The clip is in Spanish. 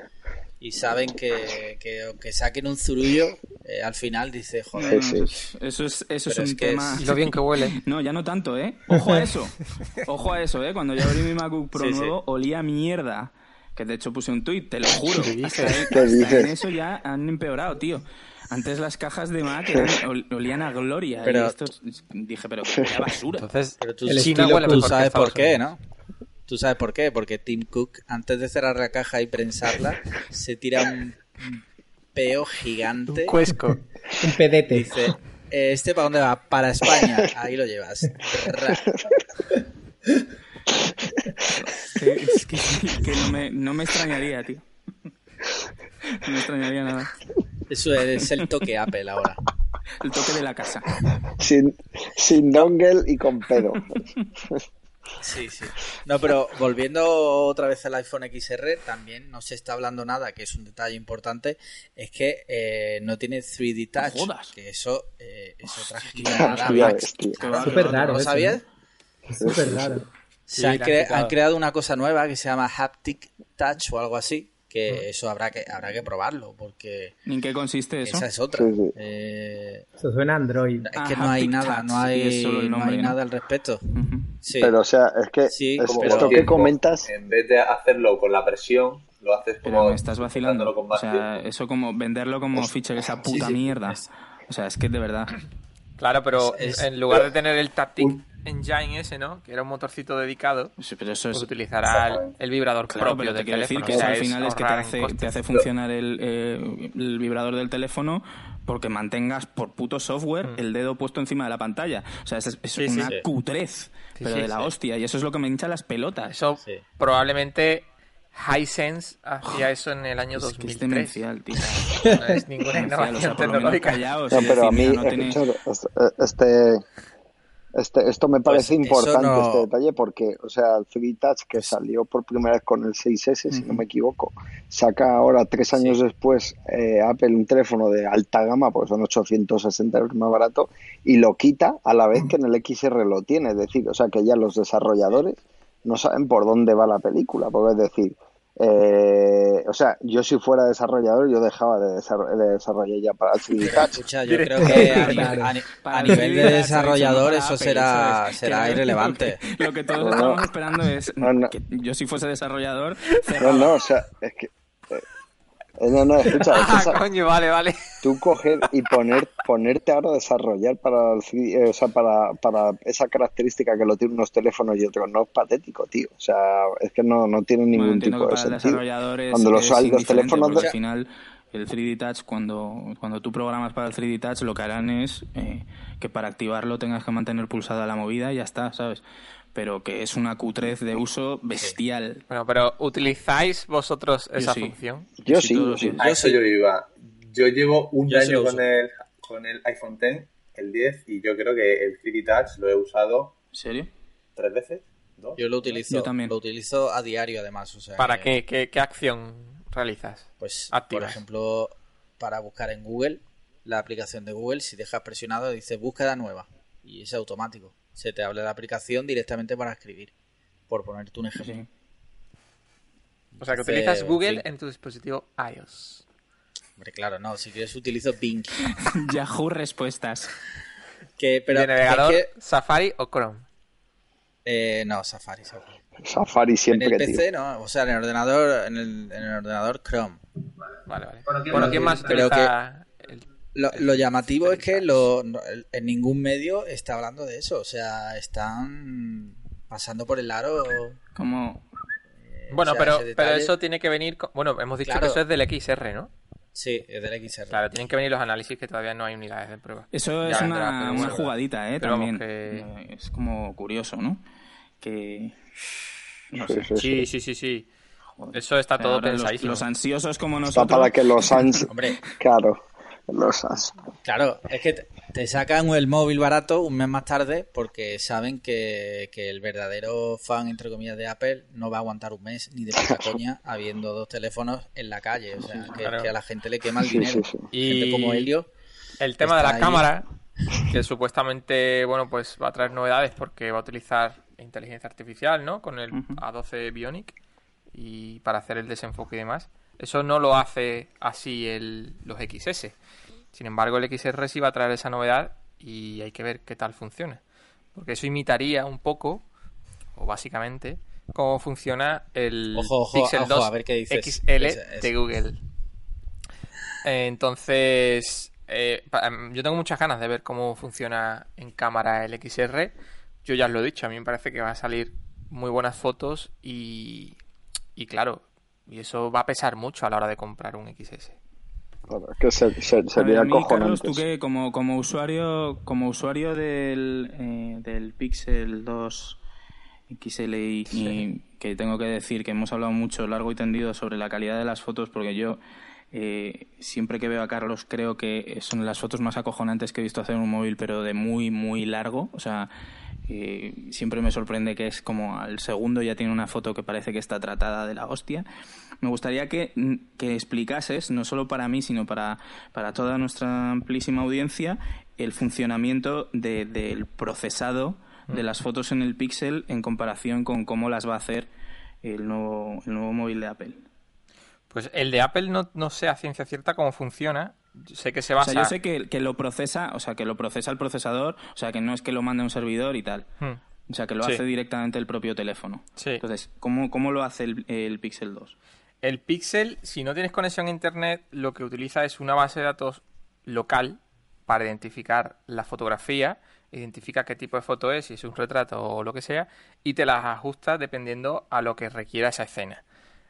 Y saben que, que aunque saquen un zurullo, eh, al final dice, No, joder, no, eso es, eso es, un es que tema. es- lo bien que huele. No, ya no tanto, ¿eh? Ojo a eso. Ojo a eso, ¿eh? Cuando yo abrí mi MacBook Pro Sí, sí. nuevo, olía a mierda. Que de hecho puse un tuit, te lo juro. ¿Qué Hasta, dices? ¿Qué hasta dices? en eso ya han empeorado, tío. Antes las cajas de Mac eran- ol- olían a gloria. Pero- y esto es- dije, pero qué basura. Entonces, Pero tú, El China huele tú sabes por qué. ¿no? Tú sabes por qué, porque Tim Cook, antes de cerrar la caja y prensarla, se tira un peo gigante. Un cuesco. Un pedete. Dice, "Eh, ¿este para dónde va? Para España. Ahí lo llevas. Que, es que, que no, me, no me extrañaría, tío. No me extrañaría nada. Eso es el toque Apple ahora. El toque de la casa. Sin, sin dongle y con pedo. Sí, sí. No, pero volviendo otra vez al iPhone XR, también no se está hablando nada, que es un detalle importante, es que eh, no tiene 3D Touch. jodas. Que eso eh, es otra Ya giliada, ves, Max. tío. Súper raro. ¿No eso, sabías? ¿no? Súper raro. Se cre- han creado una cosa nueva que se llama Haptic Touch o algo así, que eso habrá que habrá que probarlo, porque ¿Y en qué consiste eso? esa es otra. Sí, sí. Eh, Eso suena a Android. es que Ah, no hay nada, no hay, es el no nombre, hay ¿no? nada al respecto. Sí. Pero, o sea, es que Sí, es- como esto que comentas, En vez de hacerlo con la presión, lo haces como. Pero me estás vacilando. con O sea, eso como venderlo como feature, esa puta mierda. O sea, es que de verdad. Claro, pero Es- es- en lugar de tener el Taptic Engine ese, ¿no? Que era un motorcito dedicado, Sí, Pero eso es. pues utilizará el, el vibrador Claro, propio pero te del quiero decir teléfono. que o eso sea, al final es que te hace, costes. te hace funcionar el, eh, el vibrador del teléfono porque mantengas por puto software el dedo puesto encima de la pantalla. O sea, es, es Mm. Sí, sí, una sí. cutrez, pero sí, de la sí. hostia. Y eso es lo que me hincha las pelotas. Eso Sí. probablemente Hisense hacía eso en el año es que es 2003. demencial, tío. No es ninguna Demencial, o innovación sea, tecnológica. callaos No, pero a decir, mí, mira, no tiene- escuchad, este, este, esto me parece Pues importante, no- este detalle, porque, o sea, el 3D Touch que salió por primera vez con el 6S, si no me equivoco, saca ahora, tres años después, eh, Apple un teléfono de alta gama, porque son 860 euros más barato, y lo quita a la vez que en el XR lo tiene. Es decir, o sea, que ya los desarrolladores no saben por dónde va la película, porque es decir, eh, o sea, yo si fuera desarrollador, yo dejaba de, de desarrollar ya para el 3D Touch. Escucha, yo creo que a, ni- a ni- Para a el nivel de 3D Touch, desarrollador eso será, será irrelevante. Lo que, lo que todos No, estamos no. esperando es No, no. que yo si fuese desarrollador No, no, o sea, es que... eh, no, no, escucha, es que Ah, coño, vale, vale. tú coger y poner ponerte ahora a desarrollar para el 3D, eh, o sea, para, para esa característica que lo tienen unos teléfonos y otros no es patético tío o sea es que no, no tiene ningún tipo que de para sentido cuando los, es los teléfonos al final el 3D Touch cuando, cuando tú programas para el 3D Touch lo que harán es eh, que para activarlo tengas que mantener pulsada la movida y ya está, ¿sabes? Pero que es una cutrez de uso bestial. Bueno, pero ¿utilizáis vosotros esa sí. función? yo Sí, yo sí. A eso yo iba. Yo llevo un Yo año con el, con el iPhone X, el 10, y yo creo que el 3D Touch lo he usado ¿En serio? tres veces. ¿Dos? Yo lo utilizo, Yo también. lo utilizo a diario además. O sea, ¿Para que, qué? ¿Qué, qué acción realizas? Pues, Activas. por ejemplo, para buscar en Google, la aplicación de Google, si dejas presionado, dice búsqueda nueva. Y es automático. Se te abre la aplicación directamente para escribir. Por ponerte un ejemplo. Sí. O sea, que utilizas Google sí. en tu dispositivo iOS. Hombre, claro, no. Si quieres utilizo Bing. Yahoo Respuestas. Que, pero ¿De navegador, es que- Safari o Chrome? eh, no, Safari, Safari. Safari En siempre el tío. PC no, o sea, en el ordenador, en el, en el ordenador Chrome. Vale, vale. Bueno, ¿quién más Pero utiliza el- Lo, lo llamativo es que lo, en ningún medio está hablando de eso. O sea, están pasando por el aro. Como eh, Bueno, o sea, pero, pero eso tiene que venir... con- Bueno, hemos dicho Claro. que eso es del XR, ¿no? Sí, es del XR. Claro, tienen que venir los análisis que todavía no hay unidades de prueba. Eso Ya es una, jugadita, ¿eh? Pero También. que- Eh, Es como curioso, ¿no? Que... No Sí, sé. sí, sí. Sí, sí, sí. Eso está todo Ahora los, pensadísimo. los ansiosos como Está nosotros... para que los ans Hombre, claro los claro, es que te, sacan el móvil barato un mes más tarde porque saben que, que el verdadero fan, entre comillas, de Apple no va a aguantar un mes ni de puta coña habiendo dos teléfonos en la calle. O sea, que, Claro. que a la gente le quema el dinero. sí, sí. Y Gente como Helio. el tema de la está ahí. cámara, que supuestamente, bueno, pues va a traer novedades porque va a utilizar inteligencia artificial, ¿no? Con el Ujú. A12 Bionic y para hacer el desenfoque y demás. Eso no lo hace así el, los XS. Sin embargo, el XR sí va a traer esa novedad y hay que ver qué tal funciona. Porque eso imitaría un poco, o básicamente, cómo funciona el Ojo, ojo, Pixel ojo, 2 a ver qué dices. XL de Google. Entonces, eh, em, yo tengo muchas ganas de ver cómo funciona en cámara el XR. Yo ya os lo he dicho, a mí me parece que va a salir muy buenas fotos y, y claro, y eso va a pesar mucho a la hora de comprar un XS. Claro, que se- se- sería a mí, Carlos, tú que como, como usuario, como usuario del, eh, del Pixel 2 XL y, y que tengo que decir que hemos hablado mucho, largo y tendido, sobre la calidad de las fotos, porque yo eh, siempre que veo a Carlos creo que son las fotos más acojonantes que he visto hacer en un móvil, pero de muy, muy largo. O sea, eh, siempre me sorprende que es como al segundo ya tiene una foto que parece que está tratada de la hostia. Me gustaría que, que explicases, no solo para mí, sino para, para toda nuestra amplísima audiencia, el funcionamiento de- del procesado de las fotos en el Pixel en comparación con cómo las va a hacer el nuevo, el nuevo móvil de Apple. Pues el de Apple no, no sé a ciencia cierta cómo funciona. Sé que se O basa... sea, yo sé que, que lo procesa, o sea, que lo procesa el procesador, o sea, que no es que lo mande a un servidor y tal. Hmm. O sea, que lo Sí. hace directamente el propio teléfono. Sí. Entonces, ¿cómo, cómo lo hace el, el Pixel 2? El Pixel, si no tienes conexión a Internet, lo que utiliza es una base de datos local para identificar la fotografía, identifica qué tipo de foto es, si es un retrato o lo que sea, y te las ajusta dependiendo a lo que requiera esa escena.